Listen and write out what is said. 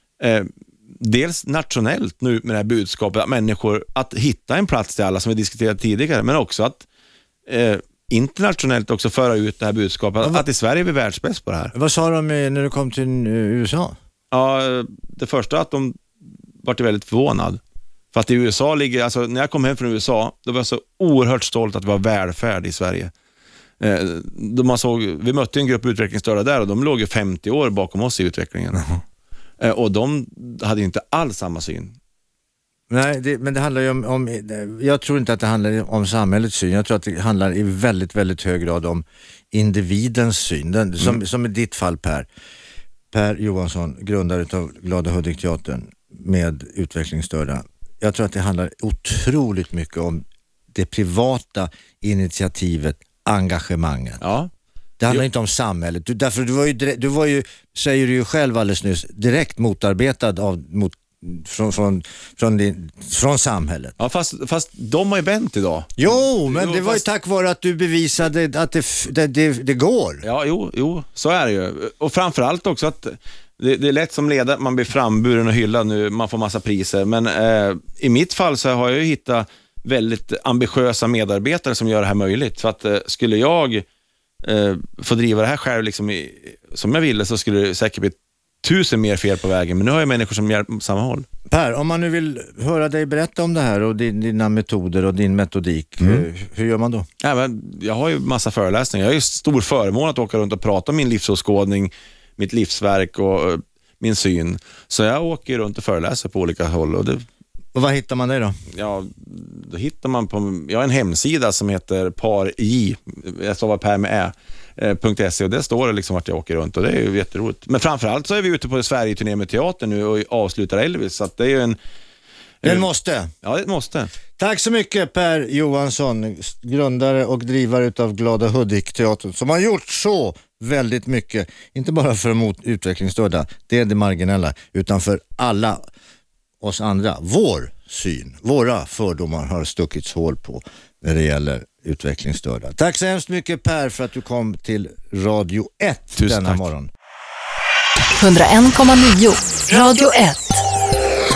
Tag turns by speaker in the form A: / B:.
A: eh, dels nationellt nu med det här budskapet, att människor, att hitta en plats till alla som vi diskuterat tidigare, men också att eh, internationellt också föra ut det här budskapet, att, att i Sverige är vi världsbäst på det här.
B: Vad sa de eh, när du kom till eh, USA?
A: Ja, det första att de vart ju väldigt förvånad. För att i USA ligger, alltså när jag kom hem från USA, då var jag så oerhört stolt att det var välfärd i Sverige. Eh, då man såg, vi mötte en grupp utvecklingsstörda där och de låg ju 50 år bakom oss i utvecklingen. Eh, och de hade ju inte alls samma syn.
B: Nej, det, men det handlar ju om, om, eh, jag tror inte att det handlar om samhällets syn. Jag tror att det handlar i väldigt, väldigt hög grad om individens syn. Den, som, som i ditt fall Per, Per Johansson, grundare av Glada Hudik-teatern med utvecklingsstörda. Jag tror att det handlar otroligt mycket om det privata initiativet, engagemanget.
A: Ja.
B: Det handlar inte om samhället. Du, därför du var ju, dire- du var ju, säger du ju själv alldeles nyss, direkt motarbetad av, mot, från, från, från, din, från samhället.
A: Ja, fast, fast de har ju vänt idag.
B: Jo, men
A: Jo,
B: det var ju
A: fast-
B: tack vare att du bevisade att det, f- det, det, det går.
A: Ja, jo, jo, så är det ju. Och framförallt också att det, det är lätt som ledare att man blir framburen och hyllad nu, man får massa priser. Men eh, i mitt fall så har jag ju hittat väldigt ambitiösa medarbetare som gör det här möjligt. För att eh, skulle jag eh, få driva det här själv liksom i, som jag ville så skulle det säkert bli tusen mer fel på vägen. Men nu har jag människor som hjälper på samma håll.
B: Per, om man nu vill höra dig berätta om det här och din, dina metoder och din metodik,
A: Mm.
B: eh, hur, hur gör man då?
A: Ja, men jag har ju massa föreläsningar. Jag har ju stor förmån att åka runt och prata om min livsåskådning, mitt livsverk och eh, min syn. Så jag åker ju runt och föreläser på olika håll. Och det,
B: Och var hittar man dig då?
A: ja, då hittar man på, jag har en hemsida som heter parj, jag stavar per med ä, eh, .se och där står det liksom vart jag åker runt och det är ju jätteroligt. Men framförallt så är vi ute på Sverige-turné med teatern nu och avslutar Elvis, så att det är ju en, Eh.
B: Den måste.
A: ja det är ett måste.
B: Tack så mycket Per Johansson, grundare och drivare utav Glada Hudik-teatern som har gjort så väldigt mycket. Inte bara för mot utvecklingsstörda, det är det marginella, utan för alla oss andra. Vår syn, våra fördomar har stuckits hål på när det gäller utvecklingsstörda. Tack så hemskt mycket Per för att du kom till Radio 1
A: Tusen
B: denna
A: tack.
B: morgon.
C: 101,9. Radio 1.